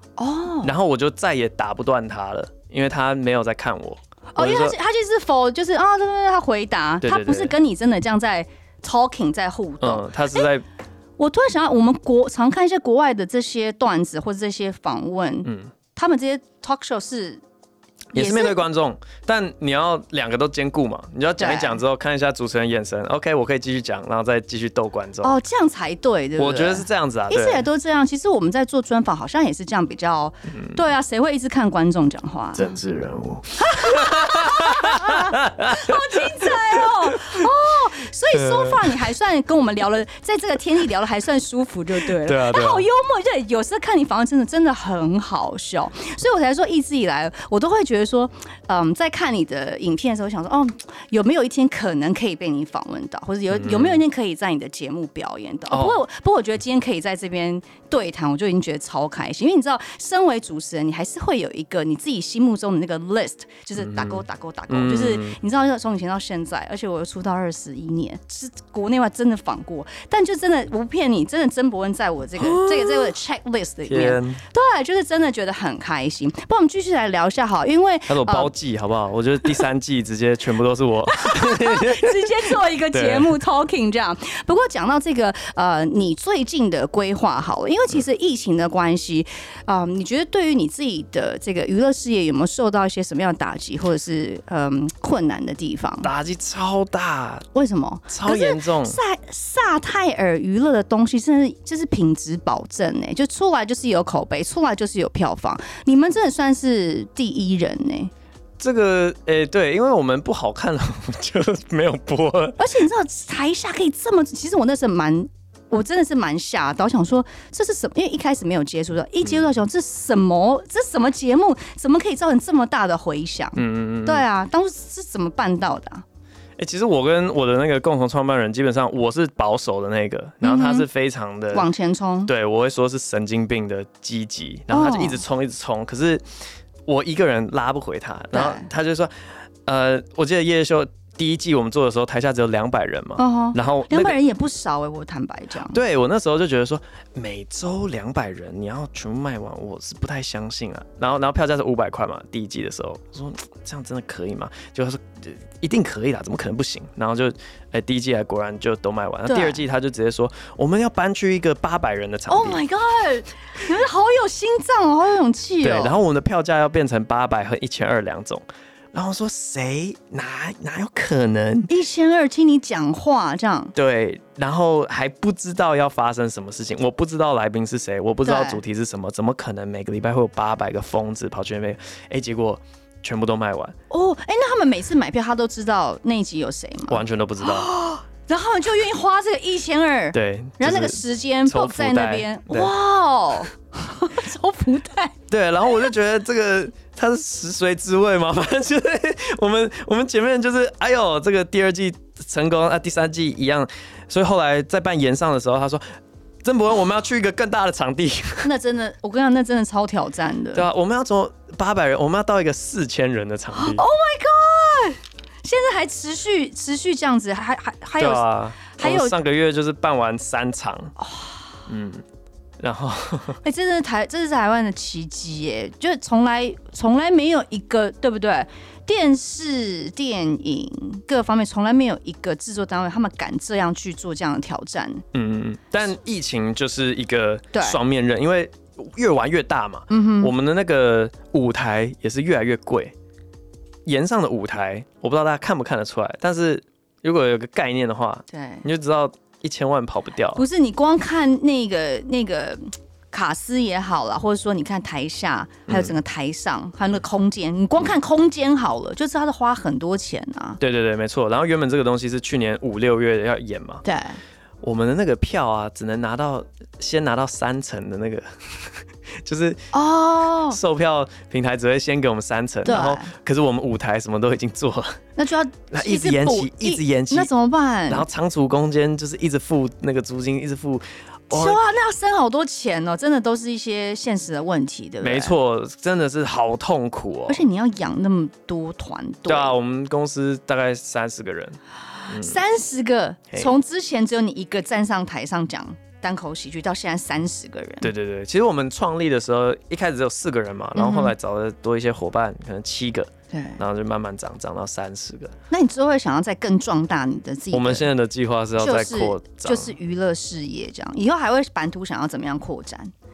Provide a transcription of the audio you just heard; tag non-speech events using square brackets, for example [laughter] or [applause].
哦然后我就再也打不断他了，因为他没有在看我。哦，我因就为说他是他就是否就是啊，对对对，他回答，对对他对不是对跟你真的这样在 talking 在互动。嗯，他是在我突然想到，我们国常看一些国外的这些段子或者这些访问，嗯他们这些 talk show 是也是面对观众，但你要两个都兼顾嘛，你要讲一讲之后看一下主持人眼神，OK，我可以继续讲，然后再继续逗观众。哦，这样才对，对不对？我觉得是这样子啊，一直也对，都这样。其实我们在做专访，好像也是这样比较。嗯对啊，谁会一直看观众讲话、啊？政治人 [laughs] 物。哎呦哦，所以 so far 你还算跟我们聊了，在这个天地聊了还算舒服就对了。对啊对啊他好幽默，就有时候看你访问真的真的很好笑，所以我才说一直以来我都会觉得说，嗯，在看你的影片的时候，想说哦，有没有一天可能可以被你访问到，或者有有没有一天可以在你的节目表演到？嗯哦不过我不过我觉得今天可以在这边对谈，我就已经觉得超开心，因为你知道，身为主持人，你还是会有一个你自己心目中的那个 list，就是打勾打勾打勾，嗯就是你知道，从以前到现在，而且我又出道二十一年，是国内外真的访过，但就真的我不骗你，真的曾伯恩在我这个这个这个 checklist 里面，哦天，对，就是真的觉得很开心。不，我们继续来聊一下好，因为他有包季好不好？我觉得第三季直接全部都是 [laughs] 我。直接做一个节目 talking 这样。不过讲到这个呃，你最近的规划好了，因为其实疫情的关系，啊、你觉得对于你自己的这个娱乐事业有没有受到一些什么样的打击，或者是嗯、困难的地方？打击超大，为什么？超严重。萨萨泰尔娱乐的东西，真是就是品质保证哎、就出来就是有口碑，出来就是有票房。你们真的算是第一人欸呢、这个诶、对，因为我们不好看了， [laughs] 我们就没有播了。而且你知道台下可以这么，其实我那时候蛮，我真的是蛮吓到，我想说这是什么？因为一开始没有接触到，一接触到想这什么，这什么节目，怎么可以造成这么大的回响？嗯嗯嗯。对啊，当时是怎么办到的啊、哎、其实我跟我的那个共同创办人，基本上我是保守的那个，然后他嗯是非常的往前冲，对，我会说是神经病的积极，然后他就一直冲，一直冲。可是我一个人拉不回他，然后哦对他就说，呃，我记得夜夜秀第一季我们做的时候，台下只有两百人嘛，哦吼，然后那两个百人也不少哎、我坦白讲，对我那时候就觉得说，每周两百人，你要全部卖完，我是不太相信啊。然后，然后票价是五百块嘛，第一季的时候，我说嘖这样真的可以吗？就他说呃一定可以啦，怎么可能不行？然后就，哎、第一季还果然就都卖完，那对第二季他就直接说，我们要搬去一个八百人的场 Oh 地。 my god！你们好有心脏哦，好有勇气对，哦。然后我们的票价要变成八百和一千二两种，然后我说谁哪哪有可能？一千二听你讲话这样，对，然后还不知道要发生什么事情，我不知道来宾是谁，我不知道对主题是什么，怎么可能每个礼拜会有八百个疯子跑去那边？哎，结果全部都卖完，哦，哎、那他们每次买票，他都知道那一集有谁吗？完全都不知道。然后他们就愿意花这个一千二，对，哦然后就那个是时间抽 book 福在那边，袋对哇 [laughs] 哦，抽福袋，对，然后我就觉得这个它是食髓知味嘛，反正就是 [laughs] 我们我们前面就是哎呦，这个第二季成功啊，第三季一样，所以后来在办延上的时候，他说。曾伯恩，我们要去一个更大的场地， [laughs] 那真的，我跟你讲，那真的超挑战的。对啊吧、我们要从八百人，我们要到一个四千人的场地。现在还持续持续这样子，还还还对有、啊，还有我们上个月就是办完三场，嗯，然后 [laughs] 哎、真的是台，这是台湾的奇迹耶！就是从来从来没有一个，对不对？电视、电影各方面，从来没有一个制作单位他们敢这样去做这样的挑战。嗯，嗯但疫情就是一个对嗯双面刃，因为越玩越大嘛，我们的那个舞台也是越来越贵。沿上的舞台，我不知道大家看不看得出来，但是如果有个概念的话，对，你就知道一千万跑不掉。不是你光看那个那个嗯卡斯也好啦，或者说你看台下，还有整个台上，还有那个空间，你光看空间好了，就知道他是花很多钱啊。对对对，没错。然后原本这个东西是去年五六月要演嘛，对，我们的那个票啊，只能拿到先拿到三成的那个， [laughs] 就是 [laughs] 哦，售票平台只会先给我们三成，对然后可是我们舞台什么都已经做 [laughs] 了，那就要那一直延期补一直延期那怎么办？然后仓储空间就是一直付那个租金，一直付。哦哇，那要生好多钱哦，真的都是一些现实的问题，对不对？没。错，真的是好痛苦哦而。且你要养那么多嗯团队，对啊，我们公司大概三十个人，三十个，嘿从之前只有你一个站上台上讲单口喜剧，到现在三十个人，对对对，其实我们创立的时候一开始只有四个人嗯嘛，然后后来找了多一些伙伴，可能七个，对。然后就慢慢涨，涨到三十个。那你之后会想要再更壮大你的自己的？我们现在的计划是要就再是扩张，就是娱乐事业这样，以后还会版图想要怎么样扩展？